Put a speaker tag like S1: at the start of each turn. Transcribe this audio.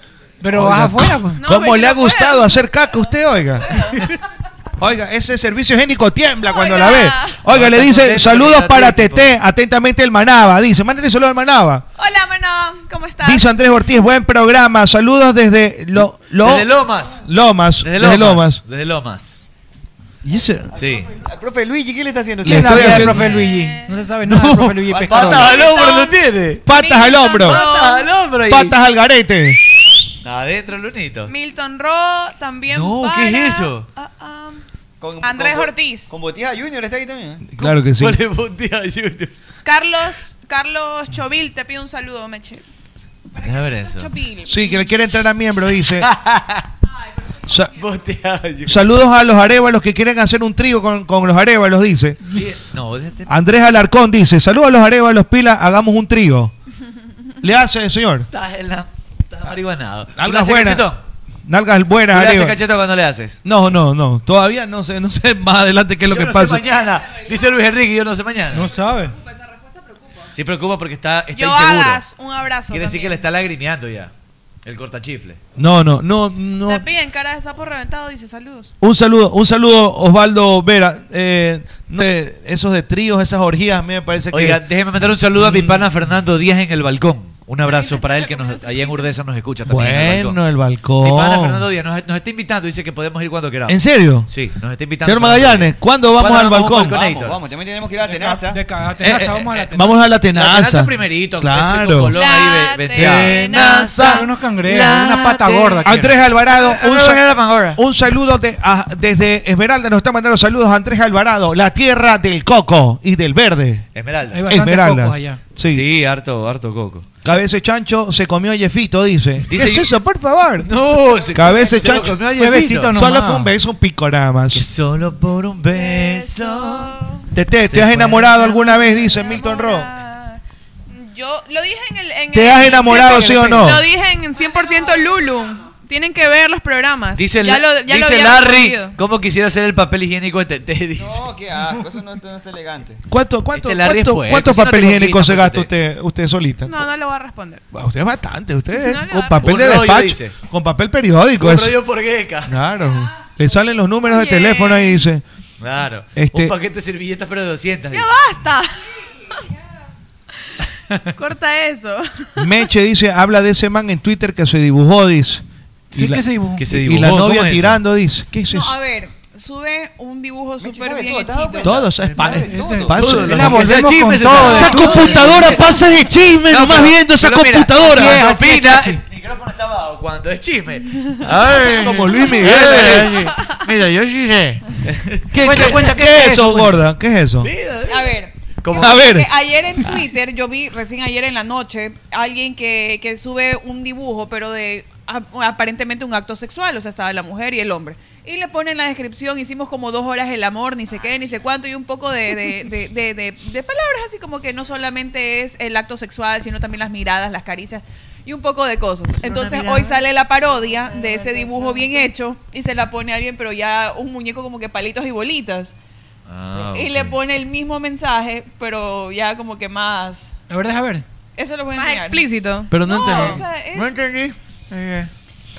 S1: Pero
S2: Oiga,
S1: vas afuera, pues.
S3: No,
S2: ¿Cómo
S3: pero
S2: le
S3: yo
S2: ha
S3: no
S2: gustado hacer caca a usted, oiga? Oiga, ese servicio higiénico tiembla cuando la ve. Oiga, le dice, saludos para Tete, atentamente el Manaba. Dice, mándale saludos al Manaba.
S3: Hola, mano, ¿cómo estás?
S2: Dice Andrés Ortiz, buen programa. Saludos desde lo, lo-
S4: Desde Lomas.
S2: Lomas.
S4: Desde Lomas.
S2: Desde Lomas.
S4: Desde Lomas.
S2: ¿Y ese?
S4: Sí.
S5: Al profe Luigi, ¿qué le está haciendo?
S2: Le estoy
S1: Habla del
S2: haciendo-
S1: profe Luigi.
S4: Ah,
S1: No se sabe nada del profe Luigi Pescador.
S4: Patas al hombro lo tiene.
S2: Patas al hombro.
S4: Patas al hombro. ahí.
S2: Patas al garete.
S4: Adentro, Lunito.
S3: Milton Ro, también
S4: No,
S3: para...
S4: ¿qué es eso?
S3: Ah, ah. Andrés Ortiz.
S5: Con Botija Junior está ahí también. ¿eh?
S2: Claro que sí.
S4: ¿Cuál es Botija Junior?
S3: Carlos, Carlos Chovil, te pido un saludo, Meche.
S4: A ver eso.
S3: Chovil.
S2: Sí, que le quiere entrar a miembro, dice. Sa-
S4: Botija Junior.
S2: Saludos a los arévalos que quieren hacer un trío con, con los arévalos, dice.
S4: No, déjate.
S2: Andrés Alarcón dice, saludos a los arévalos, pila, hagamos un trío. Le hace, señor.
S4: Estás en la. Estás
S2: Ah.
S4: marihuanado.
S2: Nalgas
S4: ¿Tú le haces
S2: buenas.
S4: cachetón?
S2: Nalgas
S4: ¿Tú le
S2: buenas,
S4: haces
S2: arévalos.
S4: cachetón cuando le haces?
S2: No, no, no. Todavía no sé, no sé más adelante qué es lo
S4: Yo
S2: que
S4: no sé
S2: pasa.
S4: mañana. Dice Luis Enrique, yo no sé mañana. No
S1: sabe.
S4: Sí preocupa porque está, está
S3: Yo
S4: inseguro.
S3: hagas un abrazo.
S4: Quiere decir que
S3: también.
S4: le está lagrimeando ya. El cortachifle.
S2: No, no, no, no.
S3: Te piden cara de sapo reventado, dice saludos.
S2: Un saludo, un saludo Osvaldo Vera. Eh, no, eh, esos de tríos, esas orgías, a mí me parece que. Mm.
S4: Oiga, déjeme mandar un saludo a mi pana Fernando Díaz en el balcón. Un abrazo para él que nos, allá en Urdesa nos escucha también. en el balcón.
S2: bueno, el
S4: Mi pana Fernando
S2: balcón.
S4: Díaz nos, nos está invitando, dice que podemos ir cuando queramos.
S2: ¿En serio?
S4: Sí, nos está invitando.
S2: Señor
S4: Fernando
S2: Magallanes,
S4: Díaz.
S2: ¿cuándo vamos al balcón?
S5: Vamos, vamos, también tenemos que ir a la tenaza.
S2: Eh, eh, Vamos a la tenaza.
S4: primerito,
S2: Claro.
S4: pues, Colón ahí ve- vestido.
S2: Tenaza.
S1: Unos cangrejos, una pata gorda. quiero.
S2: Eh, Andrés Alvarado, un, sa-
S4: Era Pandora.
S2: un saludo de- a- desde Esmeralda. Nos está mandando saludos a Andrés Alvarado, la tierra del coco y del verde.
S4: Esmeralda.
S2: Hay bastantes Esmeralda. cocos allá.
S4: Sí.
S2: Sí.
S4: harto, harto coco.
S2: Cabeza Chancho se comió a Jefito, dice.
S4: Dice
S2: ¿Qué es
S4: yo-
S2: eso, por favor?
S4: No, se-
S2: Cabeza
S4: se lo
S2: Chancho.
S4: comió a Jefito. Bebecito nomás.
S2: Solo fue un beso, un pico nada más.
S4: solo por un beso.
S2: Tete,
S4: Se
S2: ¿te has
S4: fue.
S2: enamorado alguna vez? Dice Milton Ro.
S3: Yo lo dije en el. en
S2: ¿Te
S3: el-
S2: has enamorado, sí o no?
S3: Lo dije en 100% Lulu. Tienen que ver los programas.
S4: Dice,
S3: Ah, Ya
S4: la-
S3: lo- ya lo
S4: dice
S3: había
S4: Larry,
S3: respondido.
S4: ¿cómo quisiera hacer el papel higiénico de Tete? Dice.
S5: No, qué asco, eso no, no está elegante.
S2: ¿Cuánto, cuánto,
S4: Este la
S2: cuánto,
S4: respuesta,
S2: cuánto
S4: si no
S2: papel
S4: te
S2: higiénico se
S4: conquistan,
S2: gasta usted, usted solita?
S3: No, no lo voy a responder.
S2: Ah, Usted es bastante, usted
S3: No, no,
S2: con papel
S4: Un
S2: de
S4: rollo,
S2: despacho,
S4: dice.
S2: con papel periódico.
S4: Un
S2: eso.
S4: rollo por Geka.
S2: Claro. Le salen los números de teléfono y dice,
S4: Claro.
S2: Este-
S4: Un paquete de servilletas, pero de 200.
S3: ¡Ya
S4: dice.
S3: basta! Corta eso.
S2: Meche dice, habla de ese man en Twitter que se dibujó, dice.
S1: Sí, que se dibujó.
S2: y
S1: Que se
S2: Y
S1: dibujó,
S2: la
S1: ¿cómo
S2: novia
S1: es eso?
S2: tirando, dice, ¿qué es
S6: No,
S2: eso?
S6: a ver, sube un dibujo súper bien hechito.
S2: Todo, ¿sabes? Pa- pasa-
S4: Todo, lo
S2: la
S4: que sea
S2: volvemos
S4: chisme
S2: con
S4: se
S2: todo.
S4: sabe.
S2: Esa computadora pasa de chisme,
S4: No,
S2: nomás
S4: pero-
S2: viendo esa
S4: pero mira, así
S2: computadora.
S4: es,
S2: No
S4: así es,
S2: opina.
S4: Chachi. El micrófono está abajo cuando es chisme.
S2: Ay. Como Luis Miguel. eh.
S4: Mira, yo sí sé.
S2: ¿Qué,
S4: Cuenta,
S2: qué-
S4: cuenta,
S2: qué
S4: ¿qué
S2: es
S4: es
S2: eso,
S4: eso?
S2: gorda? ¿Qué es eso?
S6: A ver.
S2: Como-
S6: yo
S2: A ver.
S6: creo que Ayer en Twitter, yo vi recién ayer en la noche, alguien que, que sube un dibujo, pero de a- aparentemente un acto sexual, o sea, estaba la mujer y el hombre. Y le pone en la descripción, hicimos como dos horas el amor, ni sé qué, ni sé cuánto, y un poco de, de- de- de- de- de palabras así como que no solamente es el acto sexual, sino también las miradas, las caricias y un poco de cosas. Entonces hoy sale la parodia de ese dibujo bien hecho y se la pone a alguien, pero ya un muñeco como que palitos y bolitas.
S2: Ah,
S6: Y le pone el mismo mensaje, pero ya como que más.
S1: La verdad es a ver.
S6: Eso lo voy a
S3: Más
S6: enseñar.
S3: explícito.
S2: Pero no
S6: o
S2: entendí.
S6: sea, es-